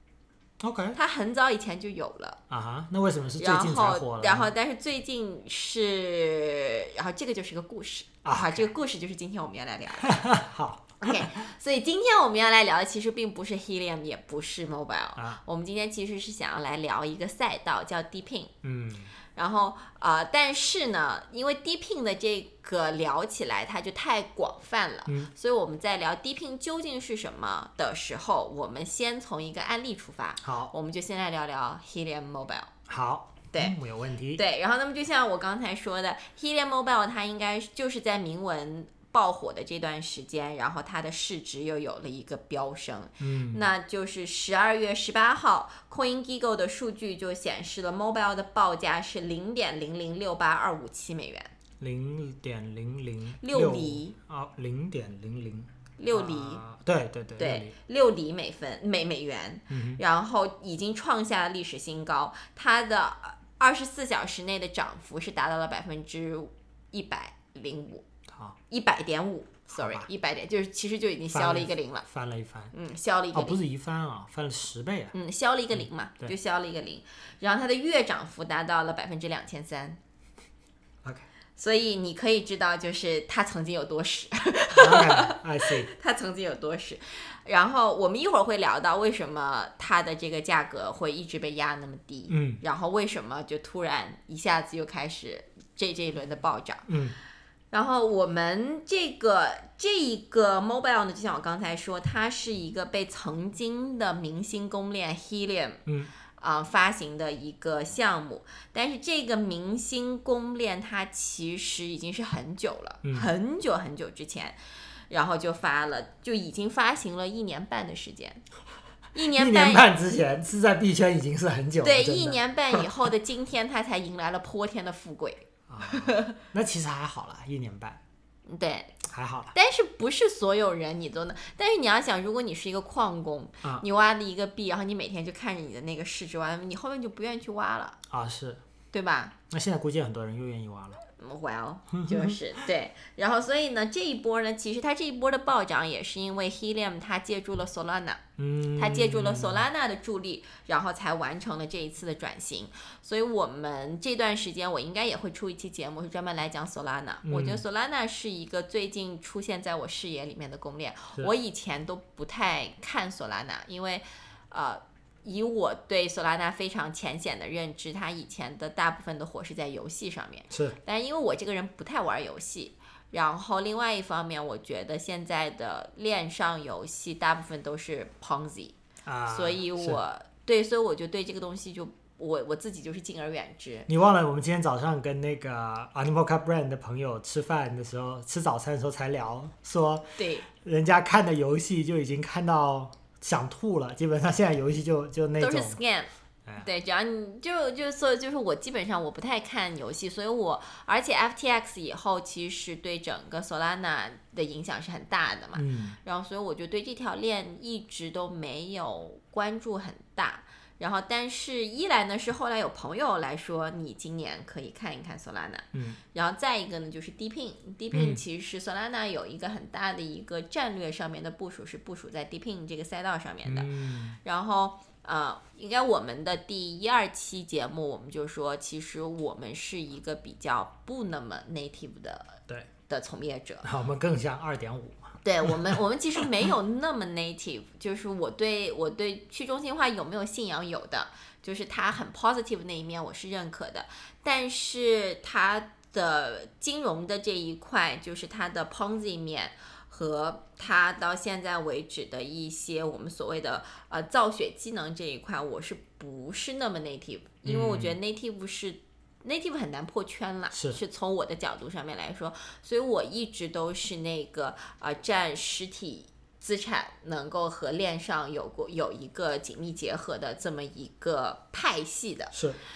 OK 它很早以前就有了。啊哈，那为什么是最然近才火后了，呢？然后但是最近是，然后这个就是个故事啊好这个故事就是今天我们要来聊的。 好 OK，所以今天我们要来聊的其实并不是 Helium，也不是 Mobile，、啊我们今天其实是想要来聊一个赛道叫 Deepin。嗯然后呃，但是呢，因为 Deepin 的这个聊起来它就太广泛了，嗯所以我们在聊 Deepin 究竟是什么的时候，我们先从一个案例出发，好我们就先来聊聊 Helium Mobile。好，对嗯没有问题。对，然后那么就像我刚才说的，Helium Mobile 它应该就是在铭文爆火的这段时间，然后它的市值又有了一个飙升。嗯，那就是十二月十八号，CoinGecko 的数据就显示了 Mobile 的报价是零点零零六八二五七美元，零点零零六厘啊，零点零零六厘。啊对对对，六对厘，六厘每分每美元，嗯然后已经创下了历史新高，它的二十四小时内的涨幅是达到了百分之一百零五，好，一百点五吧，sorry，一百点就是其实就已经翻消了了一个零了，翻了一翻，嗯，消了一个哦，零，不是一翻啊，翻了十倍啊，嗯，消了一个零嘛，对就消了一个零，然后它的月涨幅达到了百分之两千三。 OK 所以你可以知道，就是它曾经有多屎， OK，I see，它曾经有多屎。然后我们一会儿会聊到为什么它的这个价格会一直被压那么低，嗯然后为什么就突然一下子又开始这这一轮的暴涨。嗯然后我们这个这一个 mobile 呢，就像我刚才说，它是一个被曾经的明星公链 Helium 嗯啊、发行的一个项目，但是这个明星公链它其实已经是很久了，嗯很久很久之前，然后就发了，就已经发行了一年半的时间，一一年半。年半之前是在币圈已经是很久了，对，真的一年半以后的今天，它才迎来了泼天的富贵。啊，那其实还好啦，一年半对，还好啦，但是不是所有人你都能？但是你要想，如果你是一个矿工，啊你挖了一个币，然后你每天就看着你的那个市值挖，你后面就不愿意去挖了，啊是，对吧那现在估计很多人又愿意挖了，嗯？Well，就是 对。然后所以呢，这一波呢，其实它这一波的暴涨也是因为 Helium 它借助了 Solana，嗯，它借助了 Solana 的助力，然后才完成了这一次的转型。所以我们这段时间，我应该也会出一期节目，是专门来讲 Solana。我嗯觉得 Solana 是一个最近出现在我视野里面的公链。是我以前都不太看 Solana，因为呃，以我对 Solana 非常浅显的认知，它以前的大部分的火是在游戏上面。是但因为我这个人不太玩游戏，然后另外一方面，我觉得现在的链上游戏大部分都是 Ponzi，、啊，所以是我对，所以我就对这个东西就我我自己就是敬而远之。你忘了我们今天早上跟那个 Animal Cup Brand 的朋友吃饭的时候，吃早餐的时候才聊，说对，人家看的游戏就已经看到想吐了，基本上现在游戏就就那都是种 scam 哎。对，只要你就就所以就是我基本上我不太看游戏，所以我而且 FTX 以后其实对整个 Solana 的影响是很大的嘛，嗯然后所以我就对这条链一直都没有关注很大。然后，但是一来呢是后来有朋友来说，你今年可以看一看 Solana。嗯然后再一个呢就是 Deepin，Deepin 其实是 Solana 有一个很大的一个战略上面的部署，是部署在 Deepin 这个赛道上面的。嗯然后呃，应该我们的第一二期节目我们就说，其实我们是一个比较不那么 native 的对，的从业者。那我们更像二点五嘛，对我们，我们其实没有那么 native，就是我对我对去中心化有没有信仰有的，就是它很 positive 那一面我是认可的，但是它的金融的这一块，就是它的 Ponzi 面和它到现在为止的一些我们所谓的呃造血机能这一块，我是不是那么 native？因为我觉得 native 是。native 很难破圈啦，是是从我的角度上面来说，所以我一直都是那个呃占实体资产能够和 链上有过有一个紧密结合的这么一个派系的。是